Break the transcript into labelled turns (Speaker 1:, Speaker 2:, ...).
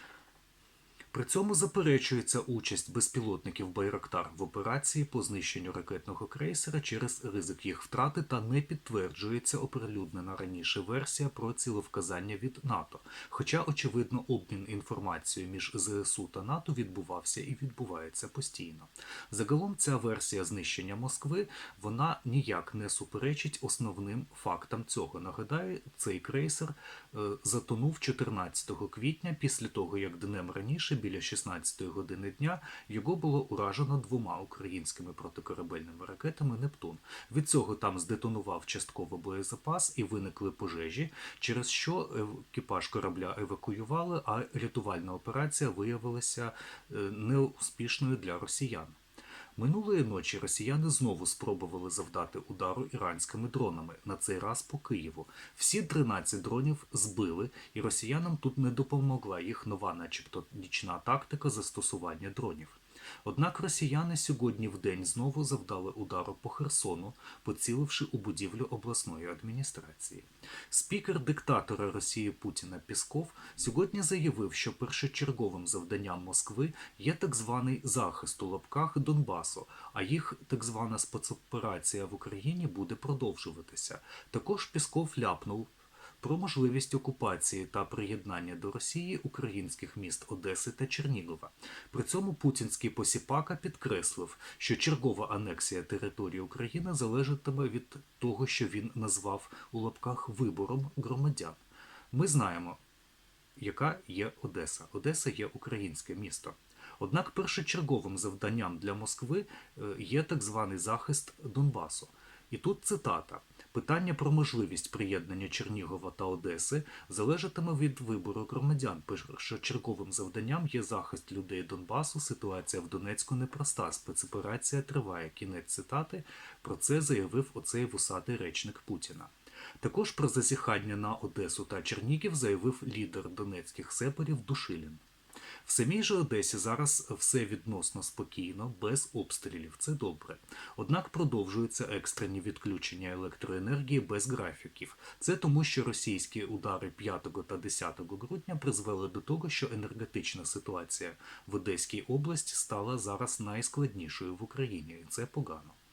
Speaker 1: При цьому заперечується участь безпілотників Байрактар в операції по знищенню ракетного крейсера через ризик їх втрати та не підтверджується оприлюднена раніше версія про цілевказання від НАТО. Хоча, очевидно, обмін інформацією між ЗСУ та НАТО відбувався і відбувається постійно. Загалом ця версія знищення Москви вона ніяк не суперечить основним фактам цього. Нагадаю, цей крейсер е, затонув 14 квітня після того, як днем раніше біля 16 години дня його було уражено двома українськими протикорабельними ракетами Нептун. Від цього там здетонував частково боєзапас і виникли пожежі, через що екіпаж корабля евакуювали, а рятувальна операція виявилася е, неуспішною для росіян. Минулої ночі росіяни знову спробували завдати удару іранськими дронами, на цей раз по Києву. Всі 13 дронів збили, і росіянам тут не допомогла їх нова, начебто, нічна тактика застосування дронів. Однак росіяни сьогодні в день знову завдали удару по Херсону, поціливши у будівлю обласної адміністрації. Спікер диктатора Росії Путіна Пісков сьогодні заявив, що першочерговим завданням Москви є так званий захист у лапках Донбасу, а їх так звана спецоперація в Україні буде продовжуватися. Також Пісков ляпнув про можливість окупації та приєднання до Росії українських міст Одеси та Чернігова. При цьому путінський посіпака підкреслив, що чергова анексія території України залежатиме від того, що він назвав у лапках вибором громадян. Ми знаємо, яка є Одеса. Одеса є українське місто. Однак першочерговим завданням для Москви е, є так званий захист Донбасу. І тут цитата: питання про можливість приєднання Чернігова та Одеси залежатиме від вибору громадян. Першочерговим завданням є захист людей Донбасу. Ситуація в Донецьку непроста. Спецоперація триває. Кінець цитати. Про це заявив оцей вусатий речник Путіна. Також про зазіхання на Одесу та Чернігів заявив лідер донецьких сепарів Душилін. В самій же Одесі зараз все відносно спокійно, без обстрілів. Це добре. Однак продовжуються екстрені відключення електроенергії без графіків. Це тому, що російські удари 5 та 10 грудня призвели до того, що енергетична ситуація в Одеській області стала зараз найскладнішою в Україні, і це погано.